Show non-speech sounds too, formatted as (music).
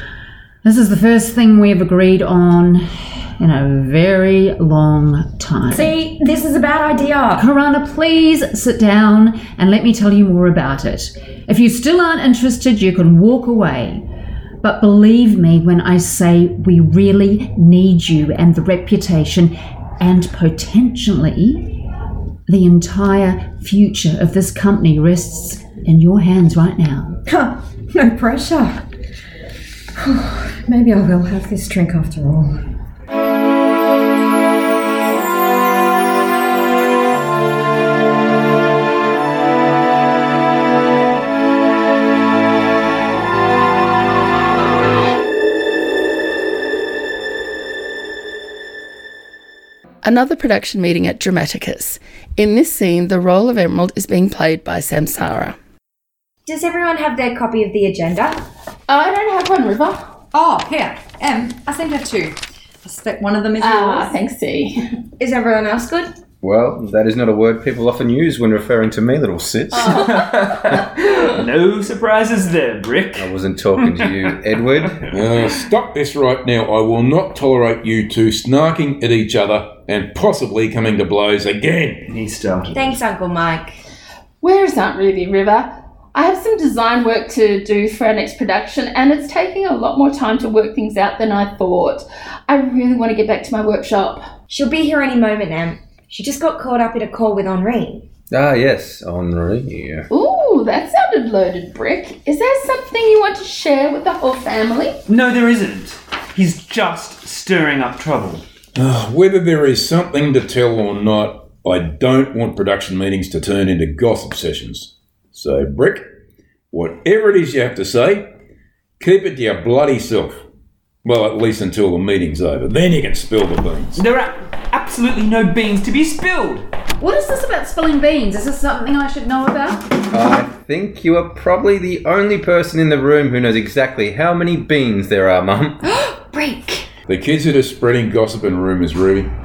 This is the first thing we have agreed on in a very long time. See, this is a bad idea. Karana, please sit down and let me tell you more about it. If you still aren't interested, you can walk away. But believe me when I say we really need you and the reputation and potentially the entire future of this company rests in your hands right now. Huh, no pressure. (sighs) Maybe I will have this drink after all. Another production meeting at Dramaticus. In this scene, the role of Emerald is being played by Samsara. Does everyone have their copy of the agenda? I don't have one, River. Oh, here. Um, I seem to have two. I suspect one of them is Ah, yours. thanks, C. Is everyone else good? Well, that is not a word people often use when referring to me, little sis. Oh. (laughs) no surprises there, Brick. I wasn't talking to (laughs) you, Edward. Uh, stop this right now. I will not tolerate you two snarking at each other and possibly coming to blows again. He started. Thanks, Uncle Mike. Where is Aunt Ruby River? I have some design work to do for our next production, and it's taking a lot more time to work things out than I thought. I really want to get back to my workshop. She'll be here any moment, Em. She just got caught up in a call with Henri. Ah, yes, Henri. Ooh, that sounded loaded, Brick. Is there something you want to share with the whole family? No, there isn't. He's just stirring up trouble. Uh, whether there is something to tell or not, I don't want production meetings to turn into gossip sessions. So, Brick, whatever it is you have to say, keep it to your bloody self. Well, at least until the meeting's over. Then you can spill the beans. There are absolutely no beans to be spilled. What is this about spilling beans? Is this something I should know about? I think you are probably the only person in the room who knows exactly how many beans there are, Mum. (gasps) The kids that are spreading gossip in rumors, Ruby,